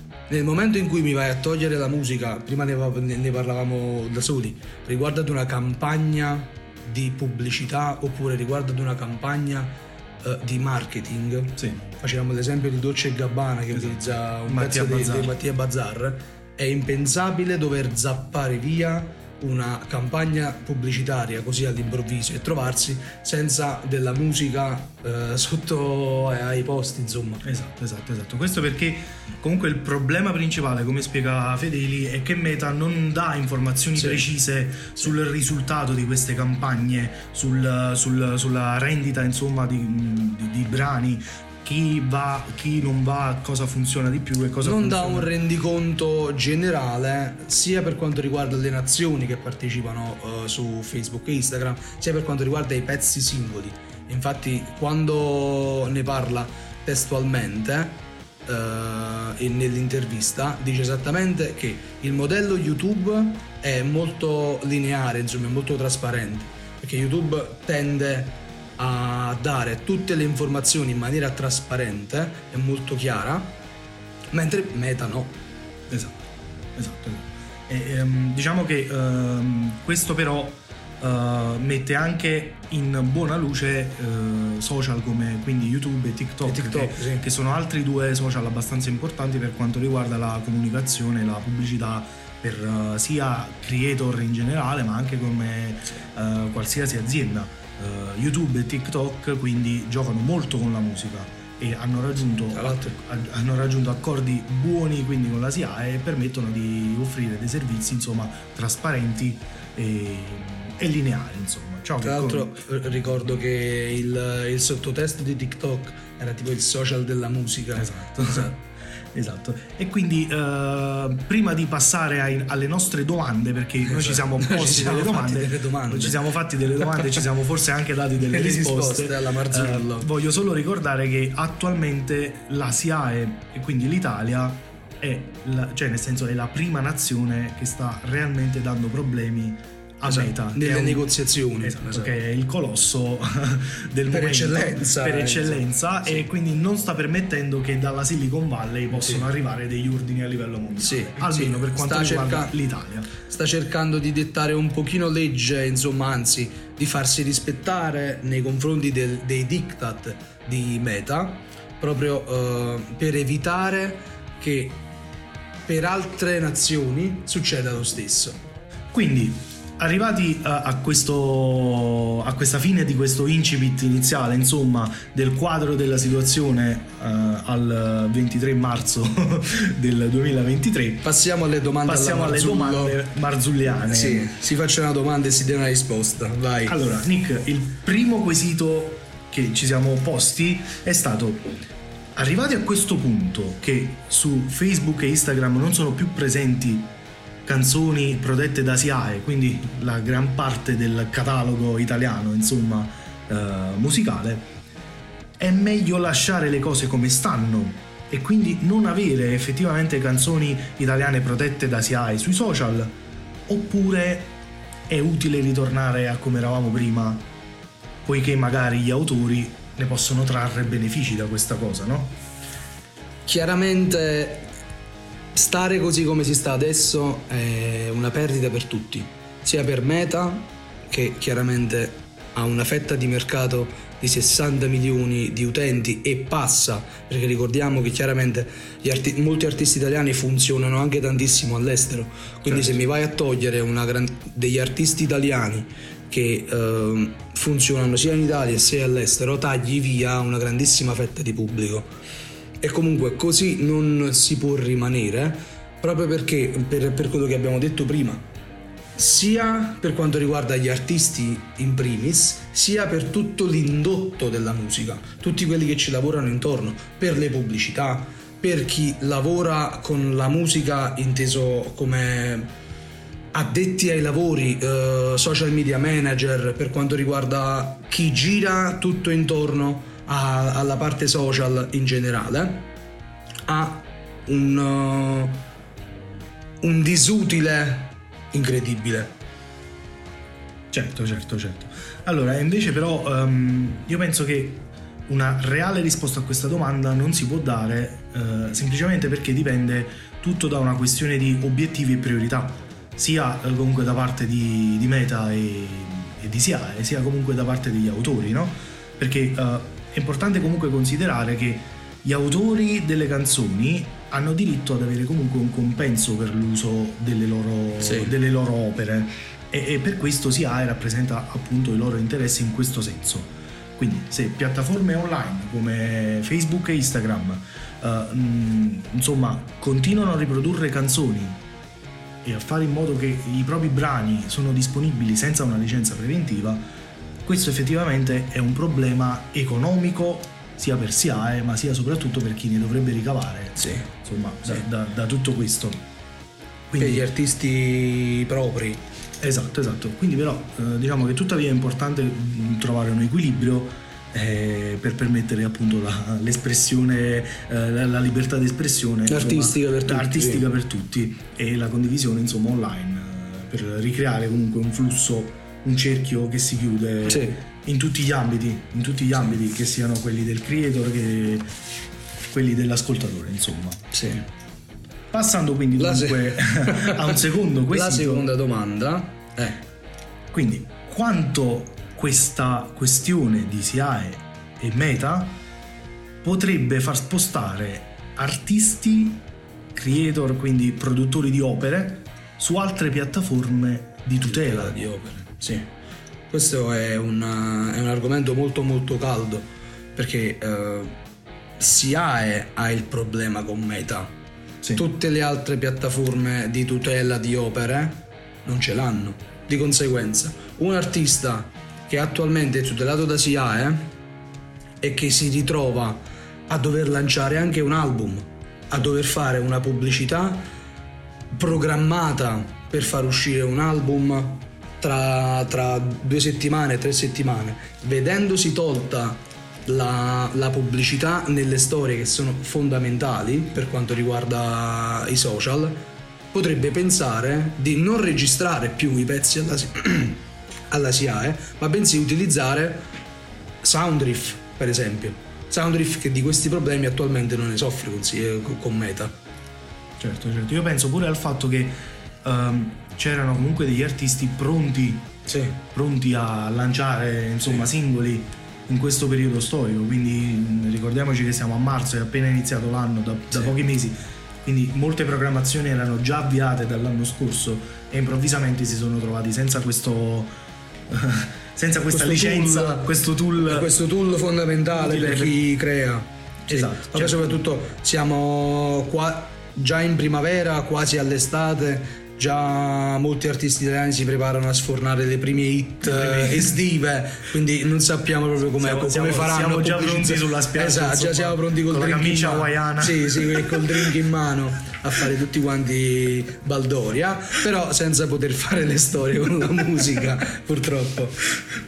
nel momento in cui mi vai a togliere la musica, prima ne, parlavamo da soli, riguardo ad una campagna di pubblicità oppure riguardo ad una campagna eh, di marketing, Sì. facevamo l'esempio di Dolce Gabbana che utilizza un Mattia pezzo di, Bazzar. di Mattia Bazzar, è impensabile dover zappare via una campagna pubblicitaria così all'improvviso e trovarsi senza della musica eh, sotto ai posti, insomma. Esatto, esatto, esatto. Questo perché comunque il problema principale, come spiega Fedeli, è che Meta non dà informazioni Sì. precise sul risultato di queste campagne, sul- sul- sulla rendita insomma di, di- di brani, chi va, chi non va, cosa funziona di più e cosa non dà funziona. un rendiconto generale sia per quanto riguarda le nazioni che partecipano eh, su Facebook e Instagram, sia per quanto riguarda i pezzi singoli. Infatti, quando ne parla testualmente eh, e nell'intervista, dice esattamente che il modello YouTube è molto lineare, insomma, è molto trasparente, perché YouTube tende a dare tutte le informazioni in maniera trasparente e molto chiara, mentre Meta no. Esatto, esatto. E, ehm, diciamo che ehm, questo però eh, mette anche in buona luce eh, social come quindi YouTube e TikTok, E TikTok, che, sì. che sono altri due social abbastanza importanti per quanto riguarda la comunicazione, la pubblicità per eh, sia creator in generale ma anche come qualsiasi azienda. Eh, YouTube e TikTok quindi giocano molto con la musica e hanno raggiunto, hanno raggiunto accordi buoni quindi con la SIAE e permettono di offrire dei servizi insomma trasparenti e, e lineari insomma. Ciao, Tra l'altro come- ricordo che il, il sottotesto di TikTok era tipo il social della musica. Esatto. Esatto. E quindi eh, prima di passare ai, alle nostre domande, perché noi ci siamo Esatto. Ci posti siamo delle, domande, delle domande. ci siamo fatti delle domande, ci siamo forse anche dati delle Delle risposte. risposte alla Marzullo. Eh, voglio solo ricordare che attualmente la SIAE e quindi l'Italia è, la- cioè nel senso è la prima nazione che sta realmente dando problemi a Esatto, Meta. nelle un- negoziazioni. Esatto, Esatto. che è il colosso del Per momento, eccellenza, per eh, eccellenza sì. e quindi non sta permettendo che dalla Silicon Valley possano Sì. arrivare degli ordini a livello mondiale Sì, almeno sì. per quanto Sta riguarda cerca- l'Italia sta cercando di dettare un pochino legge, insomma, anzi, di farsi rispettare nei confronti del- dei diktat di Meta, proprio eh, per evitare che per altre nazioni succeda lo stesso. quindi arrivati a, a questo a questa fine di questo incipit iniziale insomma del quadro della situazione eh, al 23 marzo del 2023 Passiamo alle domande passiamo alle domande marzulliane Sì, si faccia una domanda e si dia una risposta. Vai. Allora, Nick, il primo quesito che ci siamo posti è stato arrivati a questo punto che su Facebook e Instagram non sono più presenti canzoni protette da SIAE, quindi la gran parte del catalogo italiano, insomma, eh, musicale, è meglio lasciare le cose come stanno e quindi non avere effettivamente canzoni italiane protette da SIAE sui social oppure è utile ritornare a come eravamo prima poiché magari gli autori ne possono trarre benefici da questa cosa, no? Chiaramente stare così come si sta adesso è una perdita per tutti, sia per Meta che chiaramente ha una fetta di mercato di 60 milioni di utenti e passa, perché ricordiamo che chiaramente arti- molti artisti italiani funzionano anche tantissimo all'estero, quindi Certo. se mi vai a togliere una gran- degli artisti italiani che ehm, funzionano sia in Italia sia all'estero, tagli via una grandissima fetta di pubblico. E comunque così non si può rimanere, proprio perché, per, per quello che abbiamo detto prima, sia per quanto riguarda gli artisti in primis, sia per tutto l'indotto della musica, tutti quelli che ci lavorano intorno, per le pubblicità, per chi lavora con la musica inteso come addetti ai lavori, eh, social media manager, per quanto riguarda chi gira tutto intorno a- alla parte social in generale, ha un, eh, un disutile incredibile. Certo, certo, certo. Allora, invece però ehm, io penso che una reale risposta a questa domanda non si può dare eh, semplicemente perché dipende tutto da una questione di obiettivi e priorità, sia eh, comunque da parte di, di Meta e, e di SIAE, sia comunque da parte degli autori, no? Perché eh, è importante comunque considerare che gli autori delle canzoni hanno diritto ad avere comunque un compenso per l'uso delle loro, Sì. delle loro opere e, e per questo SIAE rappresenta appunto i loro interessi in questo senso. Quindi se piattaforme online come Facebook e Instagram eh, mh, insomma continuano a riprodurre canzoni e a fare in modo che i propri brani sono disponibili senza una licenza preventiva, questo effettivamente è un problema economico sia per SIAE ma sia soprattutto per chi ne dovrebbe ricavare Sì. insomma da, Sì. da- da tutto questo. Per gli artisti propri. Esatto, esatto. Quindi però eh, diciamo che tuttavia è importante mh, trovare un equilibrio eh, per permettere appunto la- l'espressione, eh, la, la libertà di espressione insomma, Artistica per tutti, artistica per tutti e la condivisione insomma online eh, per ricreare comunque un flusso, un cerchio che si chiude Sì. in tutti gli ambiti, in tutti gli ambiti che siano quelli del creator che quelli dell'ascoltatore insomma. Sì. Passando quindi La se- a un secondo quesito. La seconda domanda è Quindi, quanto questa questione di SIAE e Meta potrebbe far spostare artisti, creator, quindi produttori di opere, su altre piattaforme di tutela. di opere. Sì. Questo è un, è un argomento molto molto caldo perché eh, SIAE ha il problema con Meta. Sì. Tutte le altre piattaforme di tutela di opere non ce l'hanno. Di conseguenza, un artista che attualmente è tutelato da SIAE e che si ritrova a dover lanciare anche un album a dover fare una pubblicità programmata per far uscire un album tra, tra due settimane, tre settimane, vedendosi tolta la, la, pubblicità nelle storie che sono fondamentali per quanto riguarda i social, potrebbe pensare di non registrare più i pezzi alla, alla SIAE, ma bensì utilizzare Soundriff, per esempio. Soundriff che di questi problemi attualmente non ne soffre con, con Meta. Certo, certo. Io penso pure al fatto che um, c'erano comunque degli artisti pronti, sì. pronti a lanciare insomma, sì. singoli in questo periodo storico, quindi ricordiamoci che siamo a marzo, è appena iniziato l'anno, da, da pochi mesi, quindi molte programmazioni erano già avviate dall'anno scorso e improvvisamente si sono trovati senza questo... senza questa questo licenza, tool, questo tool... Questo tool fondamentale per chi crea. Esatto. Certo. Soprattutto siamo qua, già in primavera, quasi all'estate già molti artisti italiani si preparano a sfornare le prime hit eh, estive quindi non sappiamo proprio come, siamo, come siamo, faranno siamo già pronti sulla spiaggia esatto, insomma, già siamo pronti col con drink la camicia hawaiana. Sì, sì, col drink in mano a fare tutti quanti baldoria però senza poter fare le storie con la musica purtroppo